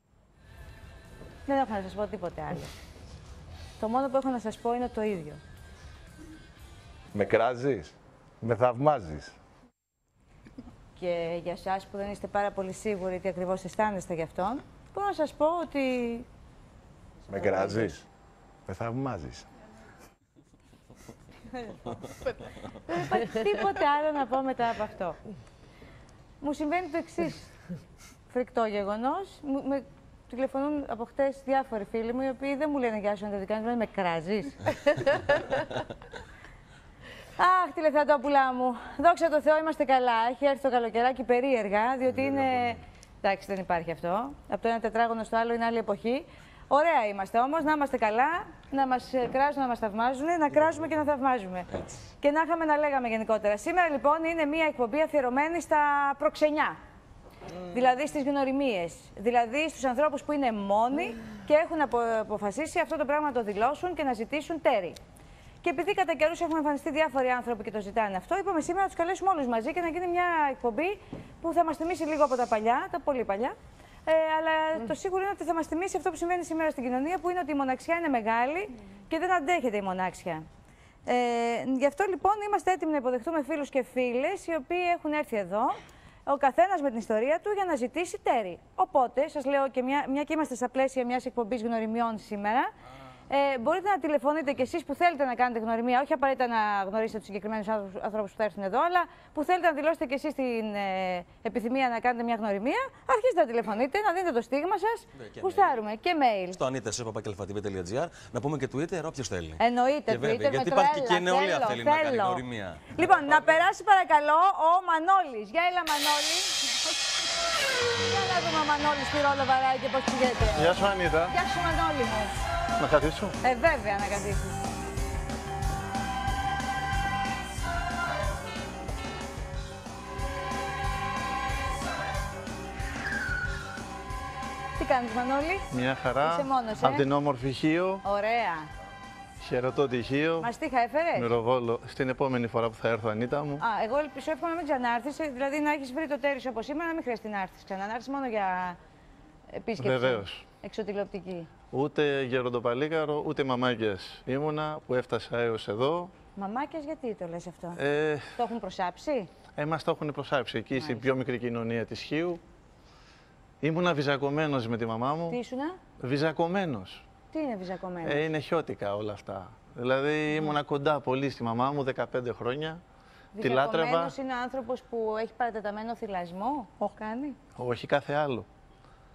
Δεν έχω να σας πω τίποτε άλλο. Το μόνο που έχω να σας πω είναι το ίδιο. Με κράζεις. Με θαυμάζεις. Και για σας που δεν είστε πάρα πολύ σίγουροι τι ακριβώς αισθάνεστε γι' αυτόν, μπορώ να σας πω ότι Με κράζεις. Με θαυμάζεις. δεν υπάρχει τίποτε άλλο να πω μετά από αυτό. Μου συμβαίνει το εξής φρικτό γεγονός. Μου- Με τηλεφωνούν από χτες διάφοροι φίλοι μου, οι οποίοι δεν μου λένε Γεια σου, Αντεδικά, μου λένε Με κράζεις. Αχ, τηλεθεατόπουλά μου. Δόξα τω Θεώ, είμαστε καλά. Έχει έρθει το καλοκαιράκι περίεργα, διότι είναι. Εντάξει, δεν υπάρχει αυτό. Από το ένα τετράγωνο στο άλλο είναι άλλη εποχή. Ωραία είμαστε όμως, να είμαστε καλά, να μας κράζουν, να μας θαυμάζουν, να κράζουμε και να θαυμάζουμε. Και να είχαμε να λέγαμε γενικότερα. Σήμερα λοιπόν είναι μια εκπομπή αφιερωμένη στα προξενιά. Δηλαδή στις γνωριμίες, δηλαδή στους ανθρώπους που είναι μόνοι και έχουν απο- αποφασίσει αυτό το πράγμα να το δηλώσουν και να ζητήσουν τέρι. Και επειδή κατά καιρούς έχουν εμφανιστεί διάφοροι άνθρωποι και το ζητάνε αυτό, είπαμε σήμερα να τους καλέσουμε όλους μαζί και να γίνει μια εκπομπή που θα μας θυμίσει λίγο από τα παλιά, τα πολύ παλιά. Ε, αλλά το σίγουρο είναι ότι θα μας θυμίσει αυτό που συμβαίνει σήμερα στην κοινωνία, που είναι ότι η μοναξιά είναι μεγάλη και δεν αντέχεται η μονάξια. Ε, γι' αυτό λοιπόν είμαστε έτοιμοι να υποδεχτούμε φίλους και φίλες οι οποίοι έχουν έρθει εδώ, ο καθένας με την ιστορία του για να ζητήσει τέρι. Οπότε, σας λέω και μια, μια και είμαστε στα πλαίσια μιας εκπομπής γνωριμιών σήμερα, ε, μπορείτε να τηλεφωνείτε κι εσείς που θέλετε να κάνετε γνωριμία, όχι απαραίτητα να γνωρίσετε τους συγκεκριμένους άνθρωπους- ανθρώπους που θα έρθουν εδώ, αλλά που θέλετε να δηλώσετε κι εσείς την ε, επιθυμία να κάνετε μια γνωριμία, αρχίστε να τηλεφωνείτε, να δίνετε το στίγμα σας, Ναι, και γουστάρουμε και mail. Στο anita.papakελφατv.gr να πούμε και Twitter, όποιος θέλει. Εννοείται, Και βέβαια, Twitter γιατί με υπάρχει τρέλα, και νεολαία θέλω, θέλει να κάνει θέλω. γνωριμία. Λοιπόν, να περάσει παρακαλώ ο Μανώλης. Για έλα Μανώλη. Για να δούμε ο Μανώλης τι ρόλο βαράει και πώς πηγαίνει. Γεια σου Ανίτα. Γεια σου Μανώλη μου. Να καθίσω. Ε, βέβαια να καθίσω. Τι κάνεις Μανώλη; Μια χαρά. Είσαι μόνος, ε; Από την όμορφη Χίο. Ωραία. Χαιρετώ τη Χίο. Μας τι είχα έφερες; Μυροβόλο. Στην επόμενη φορά που θα έρθω, Ανίτα μου. Α, εγώ ελπίζω εύχομαι να μην ξανάρθεις, δηλαδή να έχεις βρει το τέρις όπως σήμερα, να μην χρειαστεί να έρθεις ξανά, να έρθεις μόνο για επίσκεψη. Βεβαίως. Εξωτηλεοπτική. Ούτε γεροντοπαλίκαρο, ούτε μαμάκες ήμουνα που έφτασα έως εδώ. Μαμάκες, γιατί το λες αυτό; Ε, Το έχουν προσάψει; εμάς το έχουν προσάψει εκεί στην πιο μικρή κοινωνία της Χίου. Ήμουνα βυζακωμένος με τη μαμά μου. Τι ήσουνα, Βυζακωμένος. τι είναι βυζακωμένος; Ε, είναι χιώτικα όλα αυτά. Δηλαδή ήμουνα κοντά πολύ στη μαμά μου 15 χρόνια. Τη λάτρευα. Βυζακωμένος είναι άνθρωπος που έχει παρατεταμένο θυλασμό; Όχι. Κάνει; Όχι κάθε άλλο.